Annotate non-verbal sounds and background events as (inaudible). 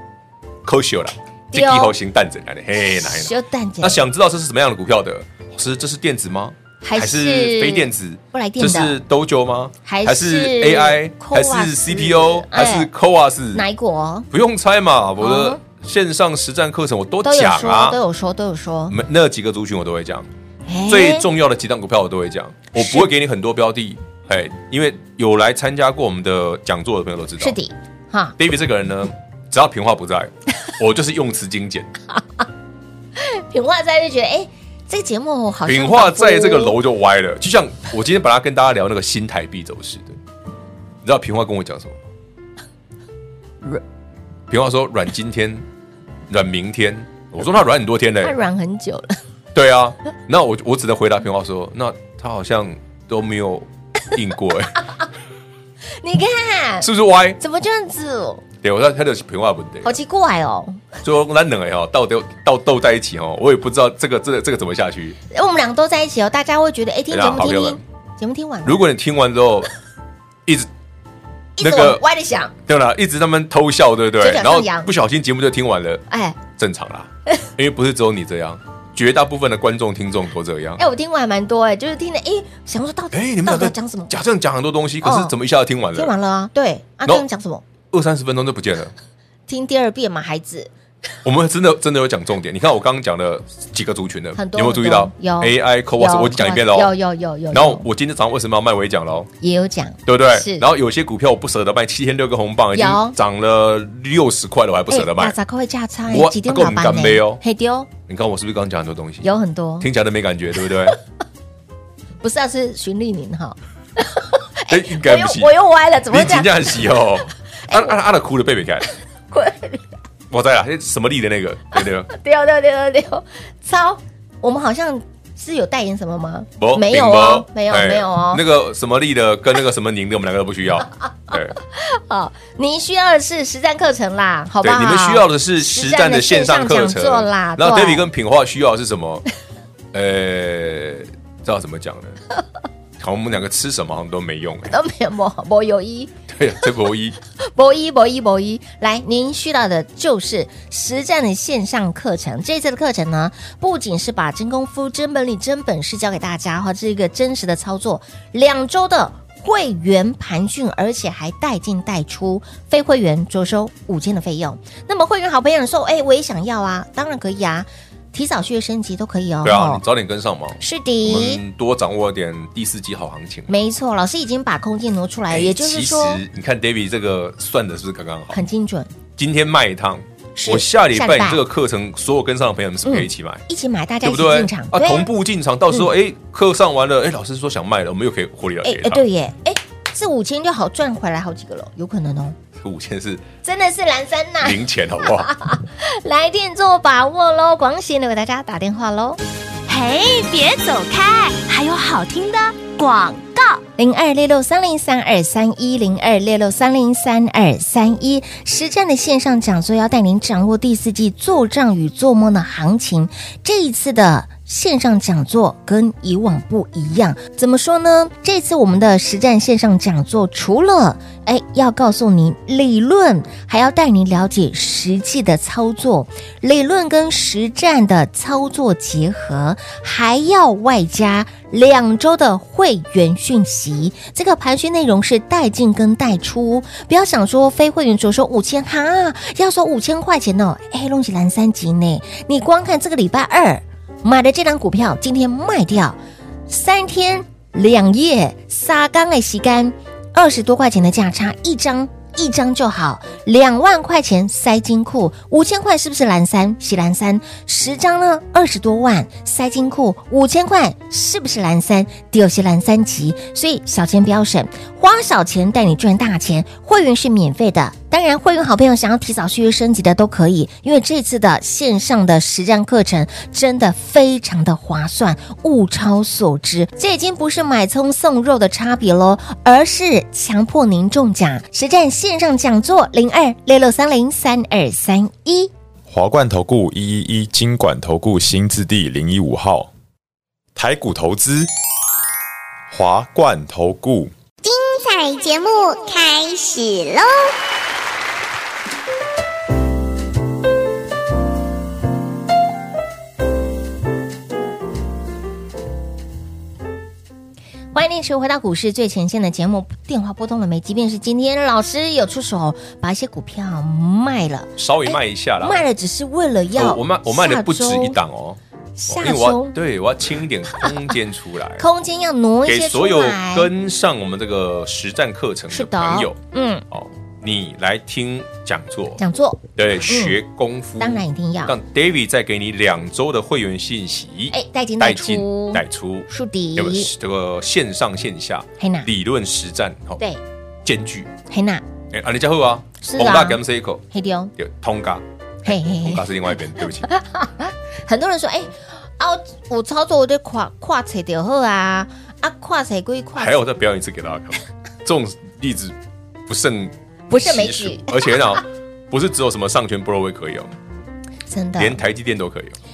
可惜了，这对季哦后型蛋整来的，嘿，哪一就蛋姐那，想知道这是什么样的股票的？老师，这是电子吗？还是非电子？不来电这的是 Dojo 吗？还是 AI？还 Coas？是 CPO？哎还是 Coas？哪一国不用猜嘛，我哦的线上实战课程我都都有讲说，啊都，有说，都有说，每那几个族群我都会讲，哎最重要的几档股票我都会讲，我不会给你很多标的，哎，因为有来参加过我们的讲座的朋友都知道，是的哈， David 这个人呢，只要平话不在，我就是用词精简。品话在就觉得哎，这个节目好像平话在这个仿佛楼就歪了，就像我今天本来跟大家聊那个新台币走势的，你知道平话跟我讲什么吗？平话说软今天，软明天。我说那软很多天嘞它。软很久了， (laughs) 对啊，那我我只能回答平话说，那他好像都没有硬过哎、你看是不是歪？怎么这样子，对，我说他的平话不对，好奇怪哦。说那冷哎哈，到底到斗在一起哦，我也不知道这个这个这个怎么下去。我们两个都在一起哦，大家会觉得哎，听节对啦目听好朋友们听，节目听完了，如果你听完之后一直一直那个往歪的想，对啦，一直他们偷笑，对不嘴？对角然后上扬不小心节目就 (laughs) 听完了，哎正常啦，因为不是只有你这样，绝大部分的观众听众都这样。哎，我听过还蛮多哎，就是听了哎，想说到底哎，你们到两底个要讲什么？假正讲很多东西，可哦是怎么一下就听完听完了？了啊，对啊，刚然后刚讲什么？二三十分钟就不见了。听第二遍嘛，孩子，我们真的真的有讲重点。你看我刚刚讲的几个族群的，很有多没有注意到？有 AI、c o w a 有我讲一遍有喽。有有有，然后有我今天早上为什么要卖？我也讲喽，也有讲，对不是对？然后有些股票我不舍得卖，七天六个红棒已有经涨了六十块了，我还不舍得哎卖那。咋会价差？我几天还够打板敏感杯哦嘿丢，你看我是不是刚刚讲很多东西？有很多，听起来都没感觉，对不对？不是啊，是循例您哈，哎，应我该又不行。我又哎歪了，怎么你会这真样？正是哦， (laughs) 啊啊啊！的哭的贝贝看，我在啦，那什么力的那个，对对， (laughs) 丢丢丢丢丢，超，我们好像是有代言什么吗？不哎没有啊哦，没有没有哦那。个什么力的跟那个什么宁的，我们两个都不 (laughs) 需要。对哦，您需要的是实战课程啦，好不对，好？你们需要的是实战的线上实课程战的线上讲座啦然后对 David 跟品化需要的是什么？ (laughs) 呃，知道怎么讲呢？好，我们两个吃什么好像都没用 (laughs) 哎。都没有没没有一对，这博 (laughs) 一博一博一博一，来，您需要的就是实战的线上课程。这次的课程呢，不仅是把真功夫、真本领、真本事教给大家哈，这是一个真实的操作，两周的。会员盘训，而且还带进带出，非会员着收五千的费用。那么会员好朋友说，哎，我也想要啊，当然可以啊，提早续约升级都可以哦。对啊，吼你早点跟上嘛，是我的，们多掌握点第四季好行情。没错，老师已经把空间挪出来，哎也就是说其实你看 David 这个算的是不是刚刚好？很精准，今天卖一趟，是我下礼下拜礼你拜这个课程所有跟上的朋友们是不是可以一起买？一起买，大家对一不起对？进场，啊，对嗯同步进场，到时候哎，课上完了，哎，老师说想卖了，我们又可以获利了哎结哎，他。对耶，哎，这五千就好赚回来好几个了，有可能哦，五千是真的是蓝山呐，零钱，好不好？ (laughs) 来电做把握喽，广喜留给大家打电话喽。 (laughs) 嘿，别走开，还有好听的广告。零二六六三零三二三一零二六六三零三二三一实战的线上讲座要带您掌握第四季做账与做梦的行情。这一次的线上讲座跟以往不一样，怎么说呢？这次我们的实战线上讲座除了哎要告诉您理论，还要带您了解实际的操作，理论跟实战的操作结合，还要外加两周的会员讯息。这个盘讯内容是带进跟带出，不要想说非会员只有收五千哈，要收五千块钱哦。哎，弄起蓝三级呢，你光看这个礼拜二买的这张股票，今天卖掉三天两夜，沙干哎洗干，二十多块钱的价差，一张一张就好，两万块钱塞金库，五千块是不是蓝三洗蓝三？十张呢二十多万塞金库，五千块是不是蓝三？第二些蓝三级，所以小钱不要省，花小钱带你赚大钱，会员是免费的。当然，会员好朋友想要提早续约升级的都可以，因为这次的线上的实战课程真的非常的划算，物超所值。这已经不是买葱送肉的差别喽，而是强迫您中奖。实战线上讲座零二六六三零三二三一。华冠投顾一一一金管投顾新字第零一五号，台股投资，华冠投顾。彩节目开始喽！欢迎您持续回到股市最前线的节目，电话拨通了没？即便是今天老师有出手把一些股票卖了，稍微卖一下啦。卖了只是为了要呃我我卖我卖的不止下周一，档哦，下因为我周，要对我要清一点空间出来 (laughs) 空间要挪一给些出所有来。跟上我们这个实战课程是的的朋友嗯，哦，你来听讲座，讲座对，学功夫，当然一定要，让 David 再给你两周的会员信息，哎，带进带带进出，带出，树敌这，个这个线上线下黑娜，理论实战哦，对，兼具，黑娜，哎，啊，你家好啊，是啊宏大 Gam C 口，黑丢，对，(laughs) 通嘎， (laughs) 嘿嘿通嘿嘎。是另外一边，对不起，很多人说，哎，啊，我操作我就跨跨扯就好啊，啊，跨扯归跨还，有再表演一次给大家看，这种例子不胜不胜枚其数举，而且呢， (laughs) 不是只有什么上权 Broadway 可以哦，真的，连台积电都可以哦。